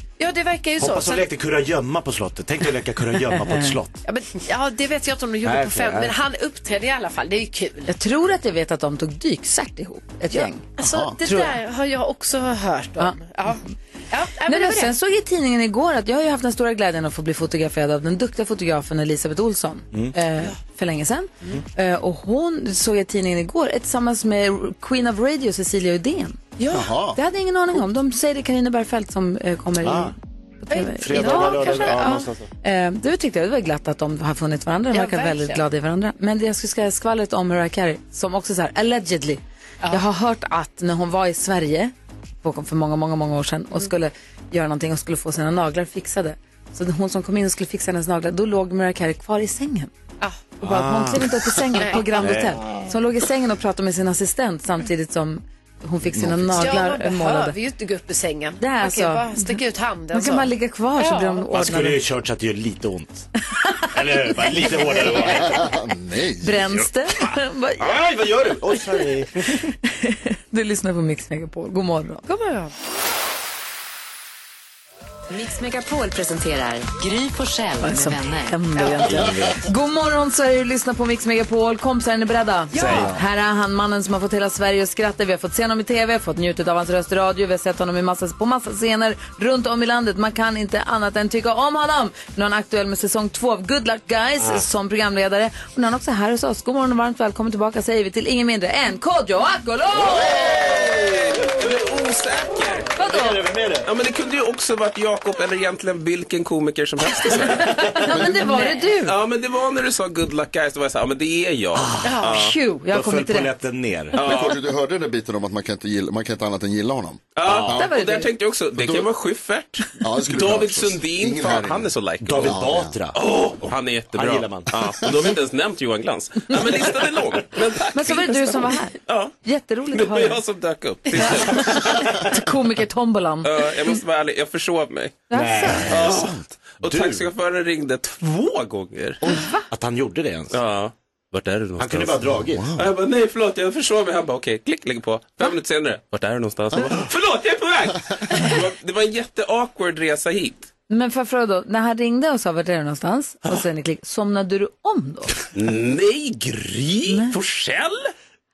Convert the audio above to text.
Ja, det verkar ju så. Hoppas så. hon att- lekte kurragömma på slottet. Tänk dig att leka kurragömma på ett slott. Eh, Ja, men, ja, det vet jag inte om de gjorde Nej, på okej, fem, nej. men han uppträdde i alla fall. Det är ju kul. Jag tror att jag vet att de tog dykcert ihop, ett Ja, gäng. Alltså, det Tror jag. där har jag också hört om. Ja. Ja. Ja. men Nej, det men var det. sen såg jag i tidningen igår att jag har ju haft den stora glädjen att få bli fotograferad av den duktiga fotografen Elisabeth Olsson Mm. eh, för länge sedan. Eh, och hon såg jag i tidningen igår eh, tillsammans med Queen of Radio Cecilia Uddén. Jaha. Det hade jag ingen aning om. De säger det är Carina Bergfeldt som eh, kommer Ah. i, på TV. Fredag, Idag, lördag, kanske? ja, Ja. någonstans Eh, det tyckte jag det var glatt att de har funnit varandra. De Ja, verkar väldigt verkligen. glada i varandra. Men det jag skulle säga skvallret om Mariah Carey, som också så här, allegedly. Jag har hört att när hon var i Sverige på- för många, många, många år sedan Mm. och skulle göra någonting och skulle få sina naglar fixade. Så när hon som kom in och skulle fixa hennes naglar, då låg Mariah Carey kvar i sängen. Och bara, Ah. Hon klev inte upp ur sängen på Nej. Grand Nej. Hotel. Så hon låg i sängen och pratade med sin assistent samtidigt som hon fick sina ja, naglar man eh, behöver målade. ju inte gå upp ur sängen. Det är man alltså- kan ju bara sticka ut handen. Man kan så. bara ligga kvar så blir de Man skulle ju ordnade. ha kört så att det gör lite ont. Eller hur? Bara Lite hårdare bara. Nej. Bränns det? Bara, Aj, vad gör du? Oj, sorry. Du lyssnar på Mix Megapol. God morgon. God morgon. Mix Megapol presenterar Gry på själv med vänner. händer egentligen? God morgon Sverige, du lyssnar på Mix Megapol. Kompisar, är ni beredda? Ja! Säg. Här är han, mannen som har fått hela Sverige att skratta. Vi har fått se honom i TV, vi har fått njutit av hans röst i radio, vi har sett honom i massa, på massa scener runt om i landet. Man kan inte annat än tycka om honom. Nu är han aktuell med säsong två av Good Luck Guys Ah. som programledare. Och nu är han också här hos oss. God morgon och varmt välkommen tillbaka säger vi till ingen mindre än Kodjo Akolo! Du är osäker. Vadå? Ja, men det kunde ju också varit Jakob eller egentligen vilken komiker som helst. i Sverige. Ja, men det var det du. Ja, men det var när du sa good luck guys, då var jag så här, ja men det är jag. Ja, ah, phew, jag har Då kommit föll till rätt. polletten ner. Men Kodjo, du hörde den där biten om att man kan inte, gilla, man kan inte annat än gilla honom. Ja, Där var och där tänkte jag också, det kan vara Schyffert, David Sundin, Ingen fan, här inne. han är så likeable. David Batra. Åh, han är jättebra. Han gillar man. Ja, och då har vi inte ens nämnt Johan Glans. Ja, men listan är lång. Men tack. Men så var det du som var här. Ja. Jätteroligt Det att var höra. jag som dök upp. Komiker-tombolan. Ja, jag måste vara ärlig, jag försov mig. Nej, är det sant? Och taxichauffören ringde två gånger. Att han gjorde det ens? Ja. Vart är du någonstans? kunde bara dragit. Wow. Ja, Jag bara, nej förlåt, jag försov mig. Han bara, okej, klick, lägg på. Fem minuter senare, vart är du någonstans? Jag bara, förlåt, jag är på väg! Det var, det var en jätteawkward resa hit. Men för fråga då, när han ringde och sa vart är du någonstans? Och sen i klick, somnade du om då? Nej, Gry Forssell!